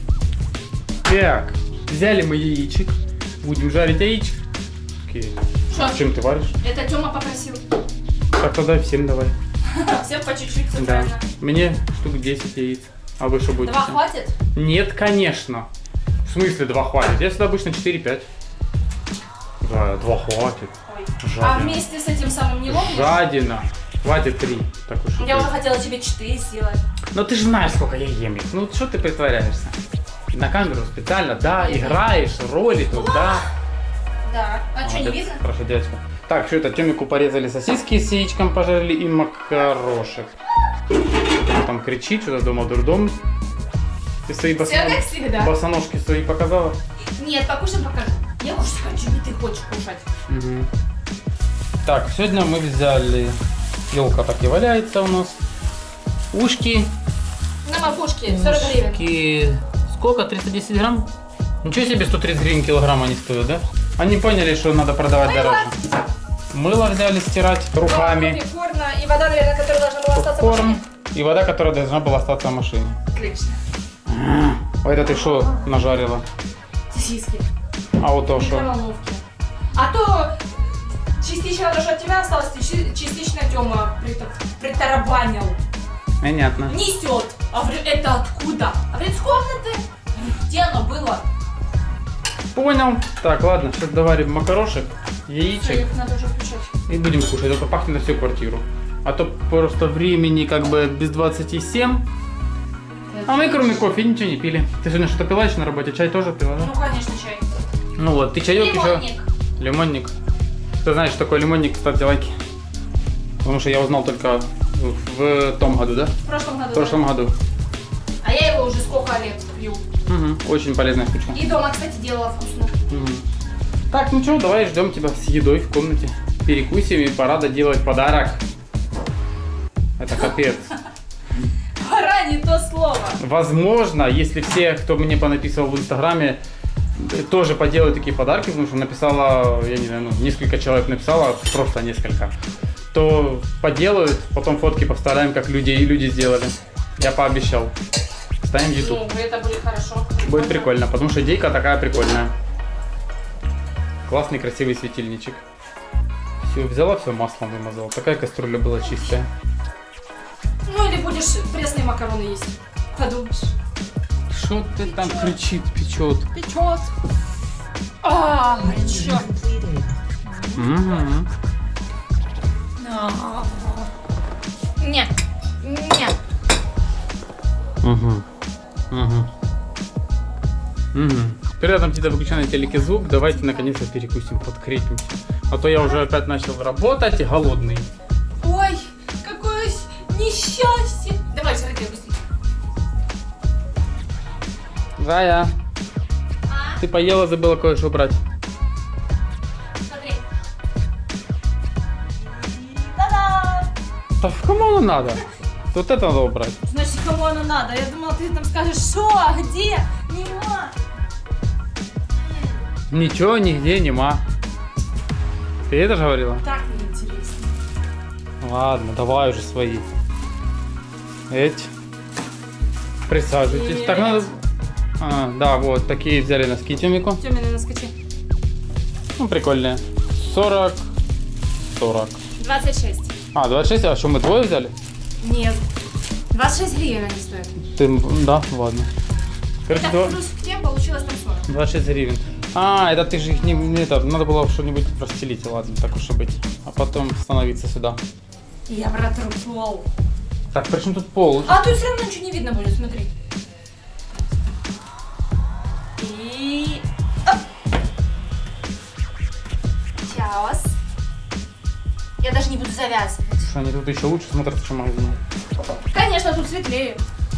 Так, взяли мы яичек. Будем жарить яички. Что? Чем ты варишь? Это Тёма попросил. Так тогда всем давай. Всем по чуть-чуть, все Да. правильно. Мне штук 10 яиц. А вы что будете? Два хватит? Нет, конечно. В смысле два хватит? Я сюда обычно 4-5. Да, два хватит. Ой. Жадина. А вместе с этим самым не ломишь? Жадина. Хватит три. Так уж и Я уже хотела тебе четыре сделать. Но ты же знаешь, сколько я ем их. Ну что ты притворяешься? На камеру специально, да, играешь, роли тут, да. Да. А что, не видно? Хорошо, дядька. Так, что это? Тёмику порезали сосиски с яичком, пожарили и макарошек. Он там кричит, что-то дома дурдом. Ты свои босонож- как всегда. босоножки свои показала? Нет, покушай покажу. Я кушать хочу, не ты хочешь кушать. Мгм. Так, сегодня мы взяли... Елка так и валяется у нас. Ушки. На макушке 40 гривен. Ушки... Сколько? 310 грамм? Ничего себе, 130 гривен килограмм они стоят, да? Они поняли, что надо продавать дороже. Мыло взяли стирать руками. Попкорн и вода, наверное, которая должна была остаться в Попкорн машине. и вода, которая должна была остаться в машине. Отлично. А это ты что нажарила? Сосиски. А вот то что? А то частично то, что от тебя осталось, части- частично Тёма притар- притарабанил. Понятно. несет. А говорю, это откуда? А говорит, с комнаты. Где оно было? Понял. Так, ладно, сейчас доварим макарошек, яичек их надо уже включать. и будем кушать. Это пахнет на всю квартиру. А то просто времени как бы без 27. А мы кроме кофе ничего не пили. Ты сегодня что-то пила еще на работе? Чай тоже пила, да? Ну, конечно, чай. Ну вот, ты чаек еще... Лимонник. Кто знает, что такое лимонник, ставьте лайки. Потому что я узнал только в том году, да? В прошлом году. В прошлом да. году. А я его уже сколько лет пью. Мгм, Очень полезная штучка. И дома, кстати, делала вкусно. Мгм. Так, ну что, давай ждем тебя с едой в комнате. Перекусим и пора доделать подарок. Это капец. Пора не то слово. Возможно, если все, кто мне понаписывал в инстаграме, тоже поделают такие подарки, потому что написала, я не знаю, ну, несколько человек написала, просто несколько, то поделают, потом фотки повставляем, как люди и люди сделали. Я пообещал. Ставим YouTube. Ну, это будет хорошо. Будет прикольно, потому что идейка такая прикольная. Классный, красивый светильничек. Все, взяла все маслом вымазала. Такая кастрюля была чистая. Ну, или будешь пресные макароны есть. Подумаешь. Что ты там кричит, печет? Печет. А, горячо. Угу. Нет. Нет. Угу. Угу. Угу. Теперь рядом тебе выключай на телеке звук. Давайте наконец-то перекусим, подкрепимся. А то я уже опять начал работать и голодный. Зая, А, ты поела, забыла кое-что брать. смотри. Да кому оно надо? Вот это надо убрать. Значит, кому оно надо? Я думала, ты там скажешь, что, где? Нема. Ничего нигде нема. Ты это же говорила? Так неинтересно. Ладно, давай уже свои. Эть. Присаживайтесь. Так надо... А, да, вот, такие взяли носки Тёмику. Тёмины наскочи. Ну, прикольные. 40... 40. 26. А, 26, а что, мы двое взяли? Нет. 26 гривен они стоят. Ты, да, ладно. Короче, Так, два- плюс к тем получилось там 40. 26 гривен. А, это ты же их не, не это, надо было что-нибудь расстелить, ладно, так уж и быть. А потом становиться сюда. Я протру пол. Так, причем тут пол? А тут все равно ничего не видно будет, смотри. Сейчас. Я даже не буду завязывать. Слушай, они тут еще лучше смотрятся, чем в магазине. Конечно, тут светлее.